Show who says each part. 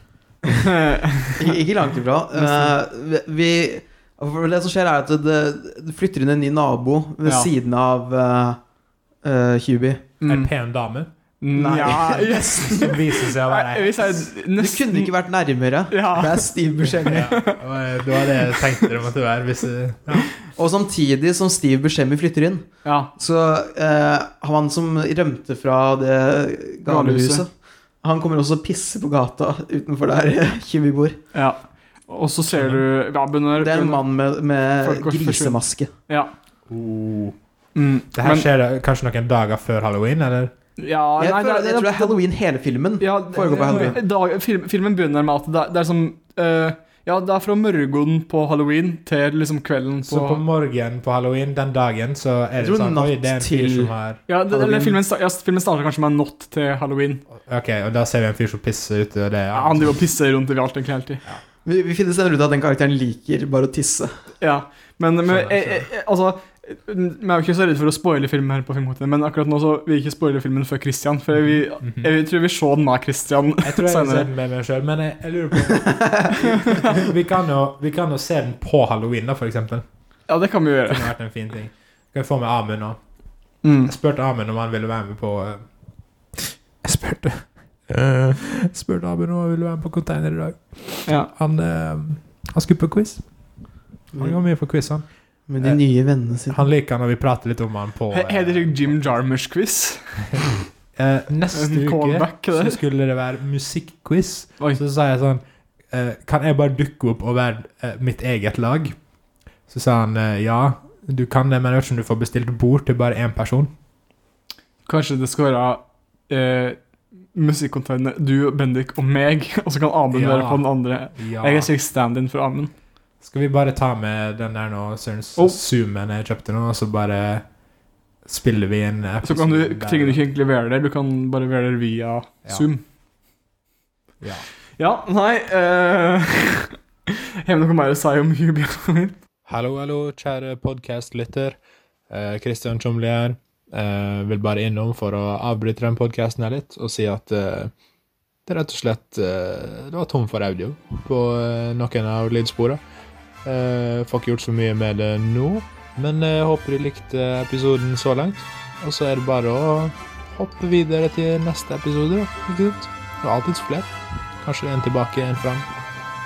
Speaker 1: Mm,
Speaker 2: Ikke, ikke langt ifra. Eh, vi, for det som skjer, er at det, det flytter inn en ny nabo ved
Speaker 1: Ja.
Speaker 2: siden av eh, eh, Hubie.
Speaker 3: En
Speaker 1: Mm.
Speaker 3: pen dame
Speaker 2: Nei.
Speaker 1: Ja, yes.
Speaker 3: som viser seg å
Speaker 1: Nei,
Speaker 3: være
Speaker 1: jeg vil si
Speaker 2: Du
Speaker 1: nesten
Speaker 2: kunne ikke vært nærmere. Det
Speaker 1: ja.
Speaker 2: er Steve Buscemi.
Speaker 3: ja, og, eh, Det var det jeg tenkte det måtte være. Hvis, eh, ja.
Speaker 2: Og samtidig som Steve Buscemi flytter inn,
Speaker 1: ja.
Speaker 2: så eh, har han som rømte fra det
Speaker 1: Galehuset.
Speaker 2: galehuset Han kommer også og pisser på gata utenfor der Hubie bor.
Speaker 1: ja. Og så ser du ja, begynner,
Speaker 2: Det er en mann med, med
Speaker 1: Folk går
Speaker 2: grisemaske.
Speaker 1: Ja.
Speaker 3: oh.
Speaker 1: Mm.
Speaker 3: Det her
Speaker 1: Men,
Speaker 3: skjer det kanskje noen dager før halloween, eller?
Speaker 1: ja,
Speaker 2: Jeg,
Speaker 1: nei, det,
Speaker 2: føler, jeg tror det er halloween hele filmen.
Speaker 1: ja,
Speaker 2: foregår på
Speaker 1: det,
Speaker 2: Halloween.
Speaker 1: dag, film, filmen begynner med at det, er- det er som eh, Ja, det er fra morgenen på halloween til liksom kvelden på,
Speaker 3: Så på morgenen på halloween den dagen, så er
Speaker 2: Jeg
Speaker 3: det
Speaker 2: tror
Speaker 3: sånn Oi,
Speaker 2: natt
Speaker 3: det er en fyr
Speaker 2: til-
Speaker 3: som har
Speaker 1: Ja, det, eller
Speaker 2: Halloween.
Speaker 1: filmen, sta- ja, filmen starter kanskje med en natt til halloween.
Speaker 3: Ok, og da ser vi en fyr som pisser ute, og det er
Speaker 1: Ja, han driver og pisser rundt overalt egentlig hele tiden.
Speaker 2: Vi, vi finner senere ut at den karakteren liker bare å tisse.
Speaker 1: Ja, men, men
Speaker 3: Skjønner,
Speaker 1: jeg, jeg, jeg, altså vi er jo ikke så redde for å spoile filmen her på Filmkvoten, men akkurat nå så vil jeg ikke spoile filmen før Christian. For vi,
Speaker 3: Mhm.
Speaker 1: jeg tror vi ser den med Christian
Speaker 3: Jeg tror jeg vil se
Speaker 1: senere.
Speaker 3: den med meg sjøl, men jeg, jeg lurer på vi kan, jo, vi kan jo se den på halloween, da, for eksempel.
Speaker 1: Ja, det kan vi
Speaker 3: Det
Speaker 1: gjøre.
Speaker 3: kunne vært en fin ting. Kan jeg få med Amund nå? Jeg spurte Amund om han ville være med på eh, Jeg spurte Jeg spurte Amund om han ville være med på container i dag.
Speaker 1: Ja.
Speaker 3: Han eh, Han skulle på quiz. Han går mye på quiz, han.
Speaker 2: Med de nye vennene sine.
Speaker 3: Han liker når vi prater litt om han på
Speaker 1: He- Heter det Jim Jarmers-quiz?
Speaker 3: eh, Neste
Speaker 1: En
Speaker 3: uke
Speaker 1: callback,
Speaker 3: så
Speaker 1: det.
Speaker 3: skulle det være musikkquiz.
Speaker 1: Oi.
Speaker 3: Så sa jeg sånn eh, Kan jeg bare dukke opp og være eh, mitt eget lag? Så sa han eh, ja, du kan det, men jeg vet ikke om du får bestilt bord til bare én person.
Speaker 1: Kanskje det skal være eh, musikkontaktene du, Bendik og meg, og så kan Amund
Speaker 3: Ja.
Speaker 1: være på den andre.
Speaker 3: Ja.
Speaker 1: Jeg er sikkert stand-in for Amund.
Speaker 3: Skal vi bare ta med den der nå, Sørens
Speaker 1: Oh.
Speaker 3: Zoomen jeg kjøpte nå, og så bare spiller vi en
Speaker 1: Så kan du,
Speaker 3: der.
Speaker 1: trenger du ikke egentlig være der, du kan bare være der via
Speaker 3: Ja.
Speaker 1: Zoom.
Speaker 3: Ja.
Speaker 1: Ja, nei eh, Har vi noe mer å si om jubileet mitt?
Speaker 3: Hallo, hallo, kjære podkastlytter. Kristian uh, Tjomli her. Eh, vil bare innom for å avbryte den podkasten her litt og si at eh, det rett og slett eh, Det var tom for audio på eh, noen av lydsporene. Eh, får ikke gjort så mye med det nå, men eh, håper de likte episoden så langt. Og så er det bare å hoppe videre til neste episode, da. Ikke sant? Det er alltids flere. Kanskje en tilbake, en fram.